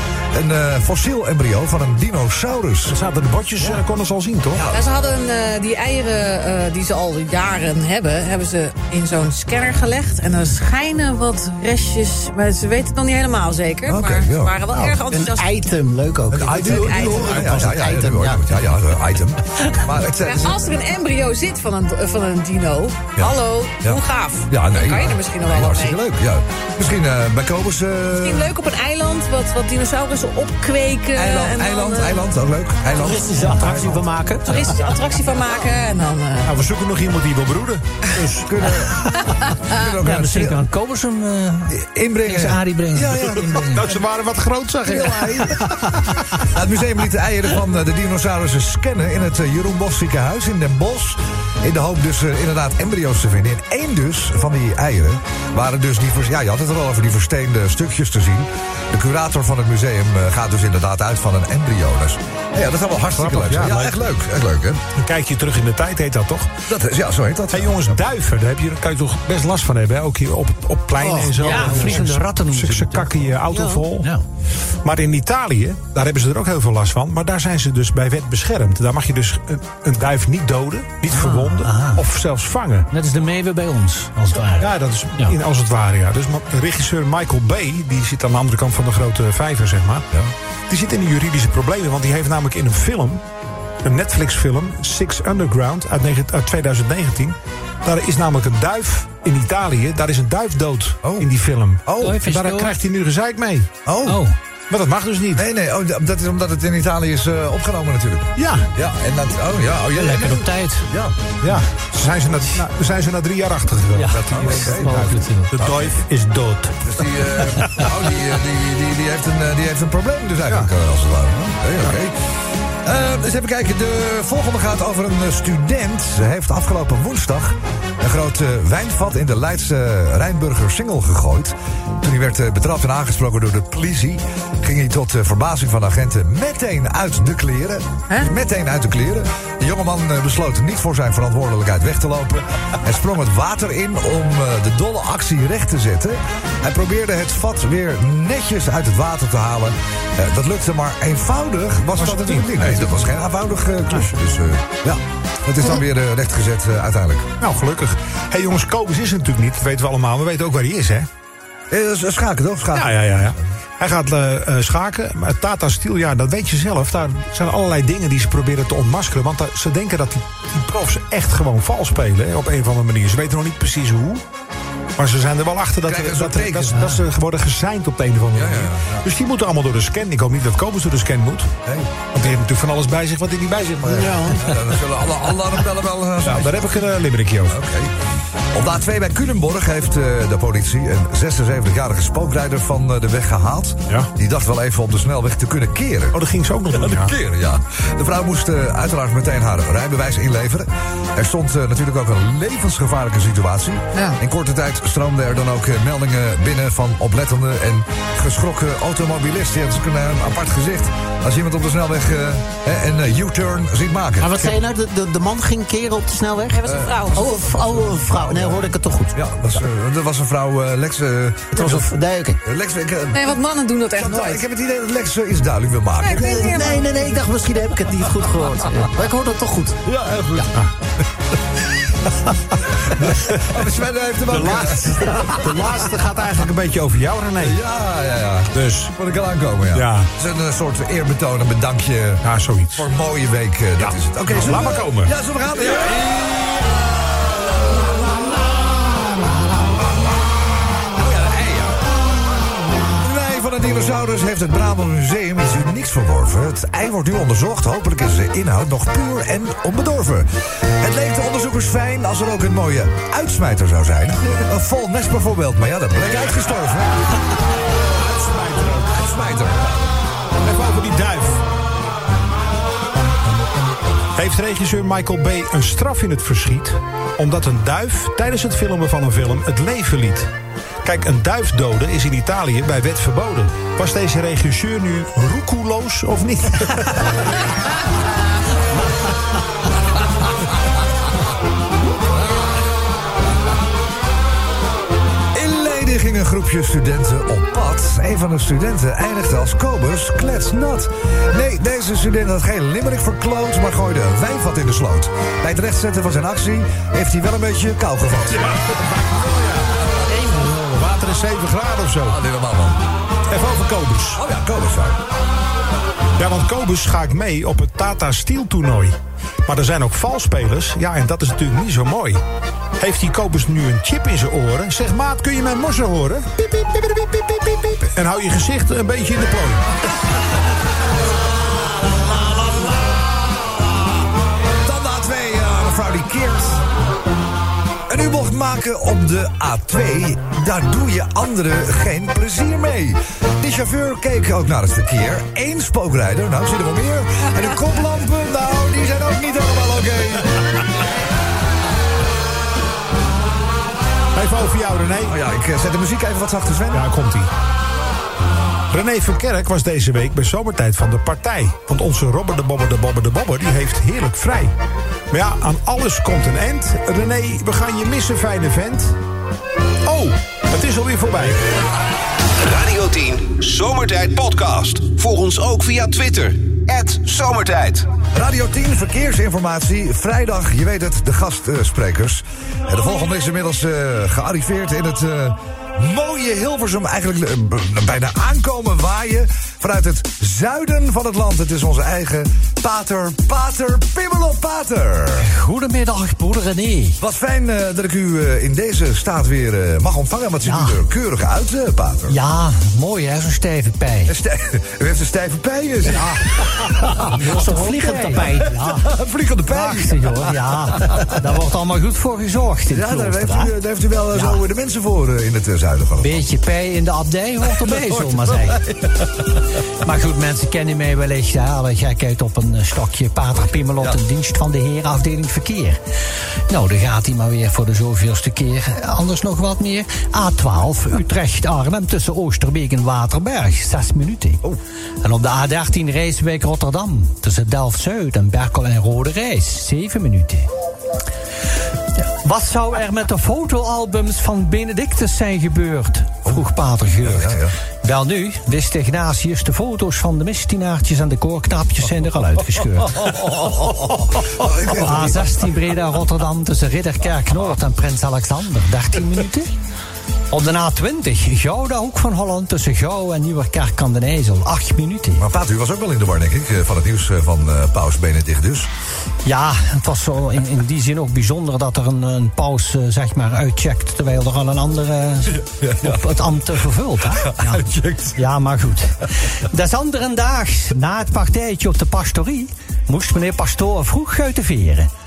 Een eh, fossiel embryo van een dinosaurus. Er zaten de botjes, eh, konden ze al zien, toch? Ja, ze hadden eh, die eieren eh, die ze al jaren hebben, hebben ze in zo'n scanner gelegd. En er schijnen wat restjes, maar ze weten het nog niet helemaal zeker. Oké, maar ja. ze waren wel Nou, erg Een enthousiast. item, leuk ook. Een item. Een item. Ja, ja, ja, ja, Item, ja, ja, ja, een item. Maar het, eh, Ja, als er een embryo zit van een, van een dino, Ja. hallo, Ja. hoe gaaf. Ja, nee. Dan kan je er misschien nog wel wat Hartstikke mee. leuk, ja. Misschien eh, bij Kobus... eh, Misschien leuk op een eiland, wat, wat dinosaurussen opkweken. en Eiland, dan, eiland, eh, eiland, ook leuk. Eiland. Toeristische attractie van maken. toeristische attractie van maken. En dan, eh, Nou, we zoeken nog iemand die wil broeden. Dus kunnen, kunnen ook Ja, een- misschien kan Kobus hem eh, inbrengen. Eens Arie brengen. Ja, ja. Nou, ze waren wat groot, zag ik. Nou, het museum liet de eieren van eh, de dinosaurussen scannen in het eh, Jeroen Bosch ziekenhuis in Den Bosch. In de hoop dus eh, inderdaad embryo's te vinden. En één dus van die eieren waren dus die... vers- Ja, je had het er al over die versteende stukjes te zien. De curator van het museum eh, gaat dus inderdaad uit van een embryo. Dus, ja, dat is allemaal hartstikke leuk. Grappig, Ja, ja, leuk. echt leuk. Echt leuk, hè? Een kijkje terug in de tijd heet dat toch? Dat, is- ja, zo heet dat. Hé jongens, duiven, daar, heb je, daar kan je toch best last van hebben. Hè? Ook hier op, op pleinen en zo. Oh, ja, En vliegende ze- ratten noemen Ze, ze ze dat. kakken je auto Ja. vol. Ja. Maar in Italië, daar hebben ze er ook heel veel last van. Maar daar zijn ze dus bij wet beschermd. Daar mag je dus een, een duif niet doden, niet verwonden Ah, aha. of zelfs vangen. Net als de meeuwen bij ons, als het ware. Ja, dat is Ja. in- als het ware, ja. Dus ma- regisseur Michael Bay, die zit aan de andere kant van de grote vijver, zeg maar. Die zit in de juridische problemen, want die heeft namelijk in een film... een Netflix-film, Six Underground, uit, negen- uit 2019... daar is namelijk een duif in Italië, daar is een duif dood Oh. in die film. Oh, even daar door. krijgt hij nu gezeik mee. Oh. Oh, Maar dat mag dus niet. Nee, nee, oh, dat is omdat het in Italië is eh, opgenomen natuurlijk. Ja, Ja, en dat... Oh, ja, oh, ja, ja, lekker op tijd. ja. ja. Zijn ze na, na- zijn ze na drie jaar achter gekomen. Ja, dat die- oké. Maar goed, eh, De duif is dood. Dus die, eh, nou, die, eh, die, die, die, heeft een, eh, die heeft een probleem dus eigenlijk, eh, als het ware. Oké, oké. Eh, eens even kijken, de volgende gaat over een eh, student. Ze heeft afgelopen woensdag een groot eh, wijnvat in de Leidse Rijnburger Singel gegooid. Toen hij werd eh, betrapt en aangesproken door de politie... ging hij tot eh, verbazing van de agenten meteen uit de kleren. Hè? Meteen uit de kleren. De jongeman eh, besloot niet voor zijn verantwoordelijkheid weg te lopen. Hij sprong het water in om eh, de dolle actie recht te zetten. Hij probeerde het vat weer netjes uit het water te halen. Eh, dat lukte, maar eenvoudig was, dat natuurlijk niet. Nee, dat was geen eenvoudig eh, klusje. Dus eh, ja, dat is dan weer eh, rechtgezet eh, uiteindelijk. Nou, gelukkig. Hé hey jongens, Kobus is er natuurlijk niet. Dat weten we allemaal. We weten ook waar hij is, hè? Eh, s- schaken toch? Schaken. Ja, ja, ja. ja. Hij gaat eh, eh, schaken. Maar Tata Steel, ja, dat weet je zelf. Daar zijn allerlei dingen die ze proberen te ontmaskeren. Want daar- ze denken dat die, die profs echt gewoon vals spelen. Hè, op een of andere manier. Ze weten nog niet precies hoe. Maar ze zijn er wel achter dat, Krijgen dat, ze dat, tekens, dat- dat ze worden gezeind op de een of andere Ja, ja, manier. ja. Dus die moeten allemaal door de scan. Ik hoop niet dat Kobus door de scan moet. Nee. Want die heeft natuurlijk van alles bij zich wat hij niet bij zich mag. Ja, Ja, dan zullen alle alarmbellen wel... eh, nou, daar heb ik een uh, limerickje over. Oké. Op de A2 bij Culemborg heeft eh, de politie een 76-jarige spookrijder van eh, de weg gehaald. Ja. Die dacht wel even op de snelweg te kunnen keren. Oh, dat ging ze ook nog doen, ja. Keren, ja. De vrouw moest eh, uiteraard meteen haar rijbewijs inleveren. Er stond eh, natuurlijk ook een levensgevaarlijke situatie. Ja. In korte tijd stroomden er dan ook eh, meldingen binnen van oplettende en geschrokken automobilisten. Ja, dat is ook een, eh, apart gezicht als je iemand op de snelweg eh, hè, een eh, U-turn ziet maken. Maar wat zei je nou? De, de, de man ging keren op de snelweg? hij was Eh, een vrouw. Oh, een v- oh, een vrouw. Nee, hoorde ik het toch goed. Ja, dat was, eh, dat was een vrouw, eh, Lex... eh, Het was een... v- Nee, oké. Lex, ik, eh, Nee, want mannen doen dat echt Chantal, ik nooit. heb het idee dat Lex eh, iets duidelijk wil maken. Nee, ik weet het niet Nee, nee, nee. Ik dacht misschien heb ik het niet goed gehoord. Ja, Maar ik hoorde het toch goed. Ja, heel goed. Oh, Sven heeft hem ook. De laatste gaat eigenlijk een beetje over jou, René. Ja, ja, ja. Dus, Moet ik al aankomen, ja. Ja. Het is een eh, soort eerbetoon, een bedankje ja, zoiets. voor een mooie week. eh, Dat is het. Oké, Nou, zullen laat we- maar komen. Ja, zullen we gaan? Ja. Oh ja, hey, ja. Het ei van een Dinosaurus heeft het Brabant Museum iets unieks verworven. Het ei wordt nu onderzocht. Hopelijk is de inhoud nog puur en onbedorven. Het leek de onderzoekers fijn als er ook een mooie uitsmijter zou zijn. Een vol nest bijvoorbeeld, maar ja, dat bleek uitgestorven. uitsmijter ook. Uitsmijter. Even over die duif. Heeft regisseur Michael Bay een straf in het verschiet... omdat een duif tijdens het filmen van een film het leven liet? Kijk, een duif doden is in Italië bij wet verboden. Was deze regisseur nu roekeloos of niet? In Leiden ging een groepje studenten op pad. Een van de studenten eindigde als Kobus kletsnat. Nee, deze student had geen limmerik verkloot, maar gooide een wijnvat in de sloot. Bij het rechtzetten van zijn actie heeft hij wel een beetje kou gevat. Water is 7 graden of zo. Ah, helemaal man. Even over Kobus. Oh ja, Kobus zou. Ja, want Kobus ga ik mee op het Tata Steel toernooi. Maar er zijn ook valspelers. Ja, en dat is natuurlijk niet zo mooi. Heeft die Kobus nu een chip in zijn oren? Zeg, maat, kun je mijn morsen horen? Piep, piep, piep, piep, piep, piep, piep, piep. En hou je gezicht een beetje in de plooi. Dan de A2, eh, mevrouw die keert. Een U-bocht maken op de A2, daar doe je anderen geen plezier mee. Die chauffeur keek ook naar het verkeer. Eén spookrijder, nou zie je er wel meer. En de koplampen, nou die zijn ook niet helemaal oké. Even over jou, René. Oh ja, ik eh, zet de muziek even wat zachter, Sven. Ja, komt ie. René Verkerk was deze week bij Zomertijd van de partij. Want onze Robber de Bobber de Bobber de Bobber die heeft heerlijk vrij. Maar ja, aan alles komt een eind. René, we gaan je missen, fijne vent. Oh, het is alweer voorbij. Radio 10 Zomertijd Podcast. Volg ons ook via Twitter. Zomertijd. Radio 10 Verkeersinformatie. Vrijdag, je weet het, de gastsprekers. En de volgende is inmiddels eh, gearriveerd in het eh, mooie Hilversum. Eigenlijk eh, b- bijna aankomen waaien vanuit het zuiden van het land. Het is onze eigen Pater, Pater, Pimmelop Pater. Goedemiddag, broeder René. Wat fijn eh, dat ik u eh, in deze staat weer eh, mag ontvangen. Wat ziet Ja. u er keurig uit, eh, Pater? Ja, mooi hè, zo'n stijve pij. Een stij- U heeft een stijve dus. pijs. Ja. Ah, Zo'n vliegend tapijt. Ja, Vliegende pijs. prachtig hoor. Ja, daar wordt allemaal goed voor gezorgd. In het Ja, daar klooster, heeft, u, hè. daar heeft u wel eh, Ja. zo de mensen voor eh, in het eh, zuiden van het Beetje pij in de abdij hoort erbij, zullen we maar zeggen. Maar goed, mensen kennen mij wellicht hè, alle gekheid op een eh, stokje. Pater Pimmelot, in dienst van de heer afdeling verkeer. Nou, daar gaat hij maar weer voor de zoveelste keer. Eh, Anders nog wat meer. A12, Utrecht-Arnhem tussen Oosterbeek en Waterberg. Zes minuten. En op de A13 Rijswijk-Rotterdam tussen Delft-Zuid en Berkel en Rode Reis. Zeven minuten. Wat zou er met de fotoalbums van Benedictus zijn gebeurd? Vroeg Pater Geurt. Ja, ja, ja. Wel nu, wist Ignatius, de foto's van de mistienaartjes en de koorknaapjes zijn er al uitgescheurd. A16 Breda Rotterdam tussen Ridderkerk Noord en Prins Alexander, 13 minuten. Op de A20 Gouda Hoek van Holland tussen Gouw en Nieuwerkerk aan den IJssel, 8 minuten. Maar Paat, u was ook wel in de war, denk ik, eh, van het nieuws eh, van eh, Paus Benedict dus. Ja, het was zo in, in die zin ook bijzonder dat er een, een paus eh, zeg maar uitcheckt... terwijl er al een andere op het ambt eh, vervult. Hè? Ja. Ja, maar goed. Des anderen daags, na het partijtje op de pastorie, moest meneer Pastoor vroeg uit de veren.